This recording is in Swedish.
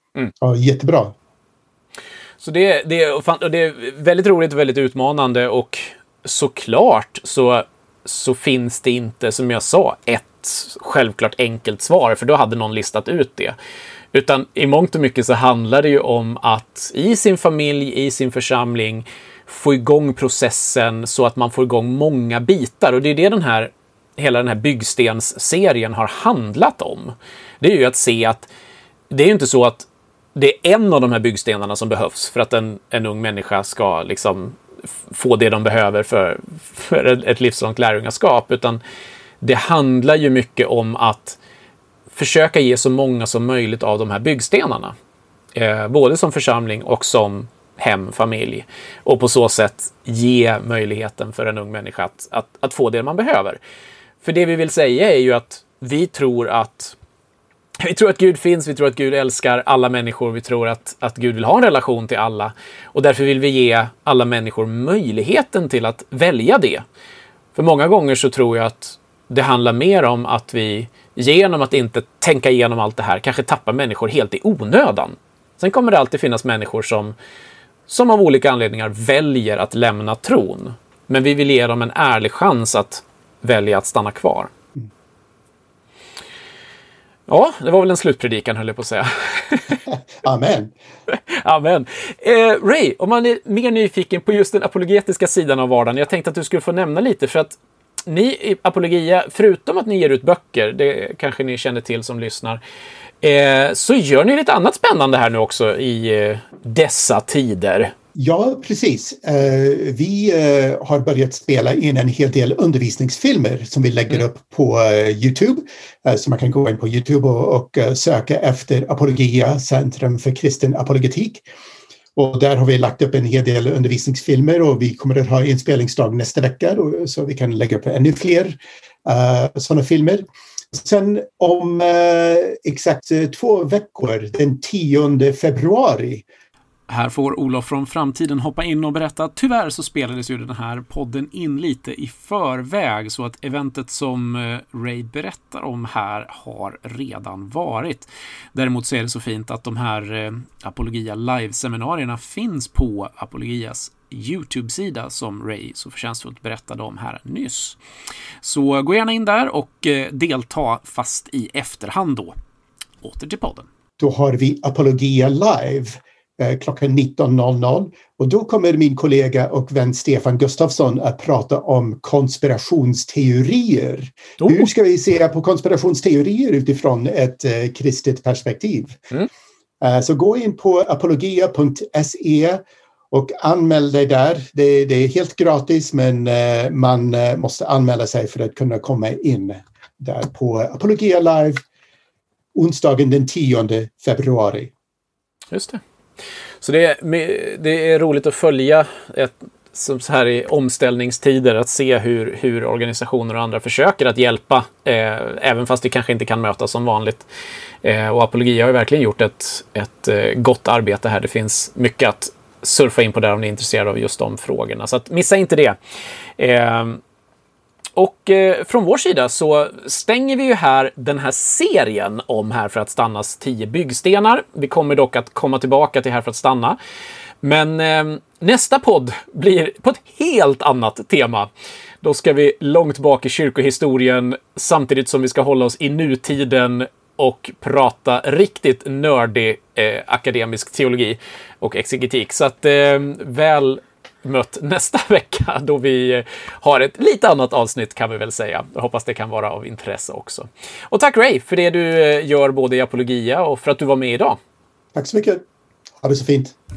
Mm. Ja, jättebra. Så det, det, det är väldigt roligt och väldigt utmanande och såklart så, så finns det inte, som jag sa, ett självklart enkelt svar, för då hade någon listat ut det. Utan i mångt och mycket så handlar det ju om att i sin familj, i sin församling, få igång processen så att man får igång många bitar. Och det är det den här, hela den här byggstensserien har handlat om. Det är ju att se att det är ju inte så att det är en av de här byggstenarna som behövs för att en, en ung människa ska liksom få det de behöver för, för ett livslångt lärjungaskap, utan det handlar ju mycket om att försöka ge så många som möjligt av de här byggstenarna. Eh, både som församling och som hem, familj. Och på så sätt ge möjligheten för en ung människa att, att, att få det man behöver. För det vi vill säga är ju att vi tror att vi tror att Gud finns, vi tror att Gud älskar alla människor, vi tror att, att Gud vill ha en relation till alla. Och därför vill vi ge alla människor möjligheten till att välja det. För många gånger så tror jag att det handlar mer om att vi genom att inte tänka igenom allt det här kanske tappar människor helt i onödan. Sen kommer det alltid finnas människor som, som av olika anledningar väljer att lämna tron. Men vi vill ge dem en ärlig chans att välja att stanna kvar. Ja, det var väl en slutpredikan höll jag på att säga. Amen. Amen. Eh, Ray, om man är mer nyfiken på just den apologetiska sidan av vardagen, jag tänkte att du skulle få nämna lite för att ni i Apologia, förutom att ni ger ut böcker, det kanske ni känner till som lyssnar, eh, så gör ni lite annat spännande här nu också i eh, dessa tider. Ja, precis. Uh, vi uh, har börjat spela in en hel del undervisningsfilmer som vi lägger mm. upp på uh, Youtube. så man kan gå in på Youtube och, och söka efter Apologia, Centrum för kristen apologetik. Och där har vi lagt upp en hel del undervisningsfilmer och vi kommer att ha inspelningsdag nästa vecka då, så vi kan lägga upp ännu fler eh, sådana filmer. Sen om eh, exakt eh, två veckor, den 10 februari, här får Olof från framtiden hoppa in och berätta. Tyvärr så spelades ju den här podden in lite i förväg så att eventet som eh, Ray berättar om här har redan varit. Däremot så är det så fint att de här eh, Apologia live-seminarierna finns på Apologias Youtube-sida som Ray så förtjänstfullt berättade om här nyss. Så gå gärna in där och eh, delta fast i efterhand då. Åter till podden. Då har vi Apologia live klockan 19.00 och då kommer min kollega och vän Stefan Gustafsson att prata om konspirationsteorier. Oh. Hur ska vi se på konspirationsteorier utifrån ett eh, kristet perspektiv? Mm. Uh, så gå in på apologia.se och anmäl dig där. Det, det, är helt gratis men uh, man uh, måste anmäla sig för att kunna komma in där på Apologia Live onsdagen den 10 februari. Just det. Så det är, det är roligt att följa ett, som så här i omställningstider, att se hur, hur organisationer och andra försöker att hjälpa, eh, även fast vi kanske inte kan mötas som vanligt. Eh, och Apologia har ju verkligen gjort ett, ett eh, gott arbete här. Det finns mycket att surfa in på där om ni är intresserade av just de frågorna. Så att missa inte det. Eh, och eh, från vår sida så stänger vi ju här den här serien om Här för att stannas 10 byggstenar. Vi kommer dock att komma tillbaka till Här för att stanna. Men eh, nästa podd blir på ett helt annat tema. Då ska vi långt bak i kyrkohistorien samtidigt som vi ska hålla oss i nutiden och prata riktigt nördig eh, akademisk teologi och exegetik. Så att eh, väl mött nästa vecka då vi har ett lite annat avsnitt kan vi väl säga. Jag hoppas det kan vara av intresse också. Och tack Ray för det du eh, gör både i Apologia och för att du var med idag. Tack så mycket. Ha det så fint.